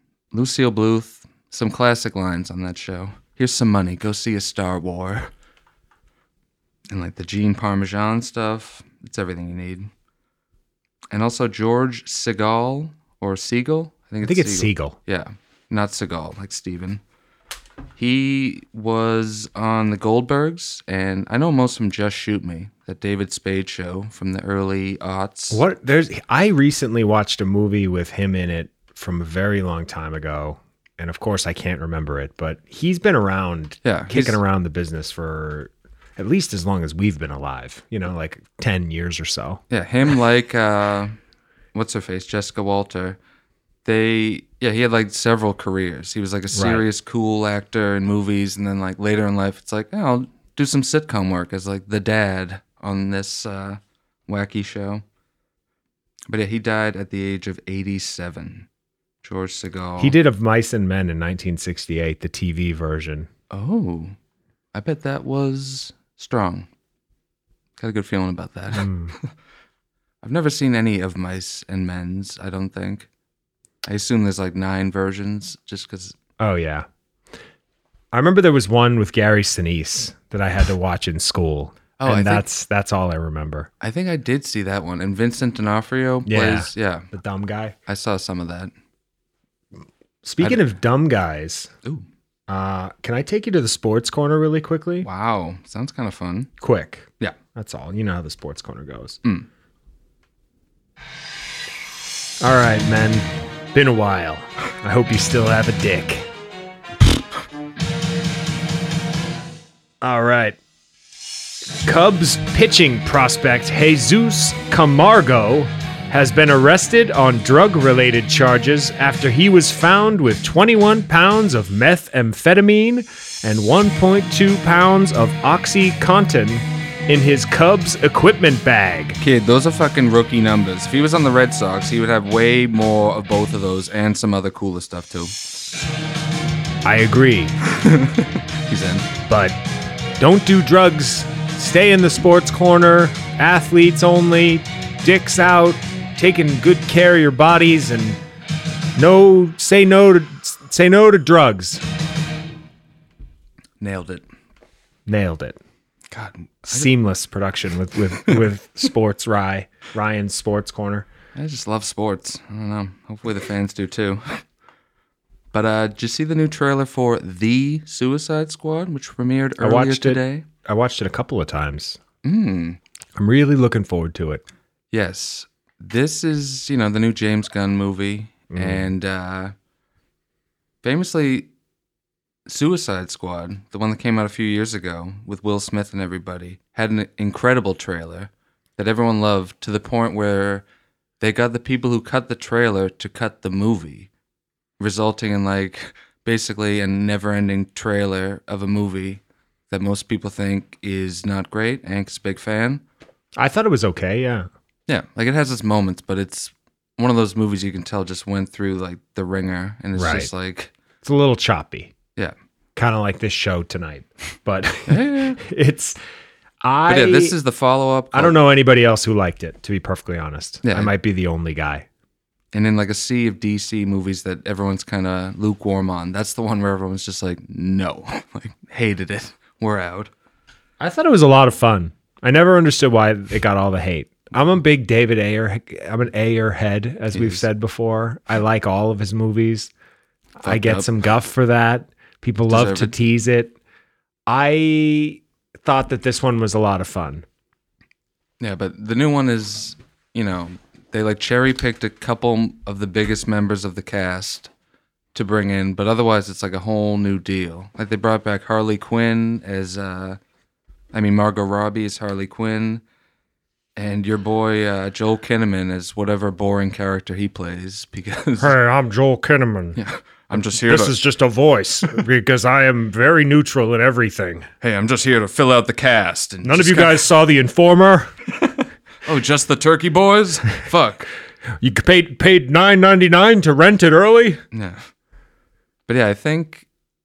Lucille Bluth. Some classic lines on that show. Here's some money. Go see a Star War. And like the Gene Parmesan stuff. It's everything you need. And also George Segal or Siegel. I think it's Siegel. Yeah, not Seagal, like Steven. He was on the Goldbergs, and I know most from Just Shoot Me, that David Spade show from the early aughts. What there's I recently watched a movie with him in it from a very long time ago. And of course I can't remember it, but he's been around Yeah, kicking he's- around the business for at least as long as we've been alive, you know, like 10 years or so. Yeah, him like uh what's her face? Jessica Walter. They yeah, he had like several careers. He was like a serious cool actor in movies and then like later in life it's like, oh, I'll do some sitcom work as like the dad on this uh wacky show. But yeah, he died at the age of 87. George Segal. He did of Mice and Men in 1968, the TV version. Oh. I bet that was strong. Got a good feeling about that. I've never seen any of Mice and Men's, I don't think. I assume there's like nine versions just because. Oh yeah. I remember there was one with Gary Sinise that I had to watch in school. Oh, I and think- that's that's all I remember. I think I did see that one. And Vincent D'Onofrio Yeah. plays. Yeah. The dumb guy. I saw some of that. Speaking of dumb guys, Ooh. Uh, can I take you to the sports corner really quickly? Wow. Sounds kind of fun. Quick. Yeah. That's all. You know how the sports corner goes. All right, men. Been a while. I hope you still have a dick. All right. Cubs pitching prospect Jesus Camargo has been arrested on drug related charges after he was found with 21 pounds of methamphetamine and 1.2 pounds of Oxycontin in his Cubs equipment bag. Kid, those are fucking rookie numbers. If he was on the Red Sox, he would have way more of both of those and some other cooler stuff too. I agree, He's in. but don't do drugs. Stay in the sports corner, athletes only, dicks out, taking good care of your bodies and no say no to say no to drugs. Nailed it. Nailed it. God, Seamless production with with with sports Rye Ryan's sports corner. I just love sports. I don't know. Hopefully the fans do too. But uh, did you see the new trailer for The Suicide Squad, which premiered I earlier watched today? Hmm. it. I watched it a couple of times. I'm really looking forward to it. Yes. This is, you know, the new James Gunn movie. And uh, famously, Suicide Squad, the one that came out a few years ago with Will Smith and everybody, had an incredible trailer that everyone loved to the point where they got the people who cut the trailer to cut the movie, resulting in like basically a never-ending trailer of a movie that most people think is not great. Hank's a big fan. I thought it was okay. Yeah. Yeah, like it has its moments, but it's one of those movies you can tell just went through like the ringer, and it's just like, It's a little choppy, yeah, kind of like this show tonight, but Yeah. it's. I but yeah, this is the follow-up. I don't know anybody else who liked it. To be perfectly honest, Yeah. I might be the only guy. And in like a sea of DC movies that everyone's kind of lukewarm on, that's the one where everyone's just like, no, like hated it. We're out. I thought it was a lot of fun. I never understood why it got all the hate. I'm a big David Ayer. I'm an Ayer head, as we've said before. I like all of his movies. I Fucked get up. some guff for that. People love Deserved. to tease it. I thought that this one was a lot of fun. Yeah, but the new one is, you know, they like cherry picked a couple of the biggest members of the cast to bring in, but otherwise it's like a whole new deal. Like they brought back Harley Quinn as, uh, I mean, Margot Robbie as Harley Quinn, and your boy uh, Joel Kinnaman as whatever boring character he plays because I'm Joel Kinnaman. I'm just here to, just a voice because I am very neutral in everything. hey, I'm just here to fill out the cast. And just kinda- saw The Informer. oh, just the turkey boys? Fuck. You paid paid nine ninety nine to rent it early. No. But yeah, I think,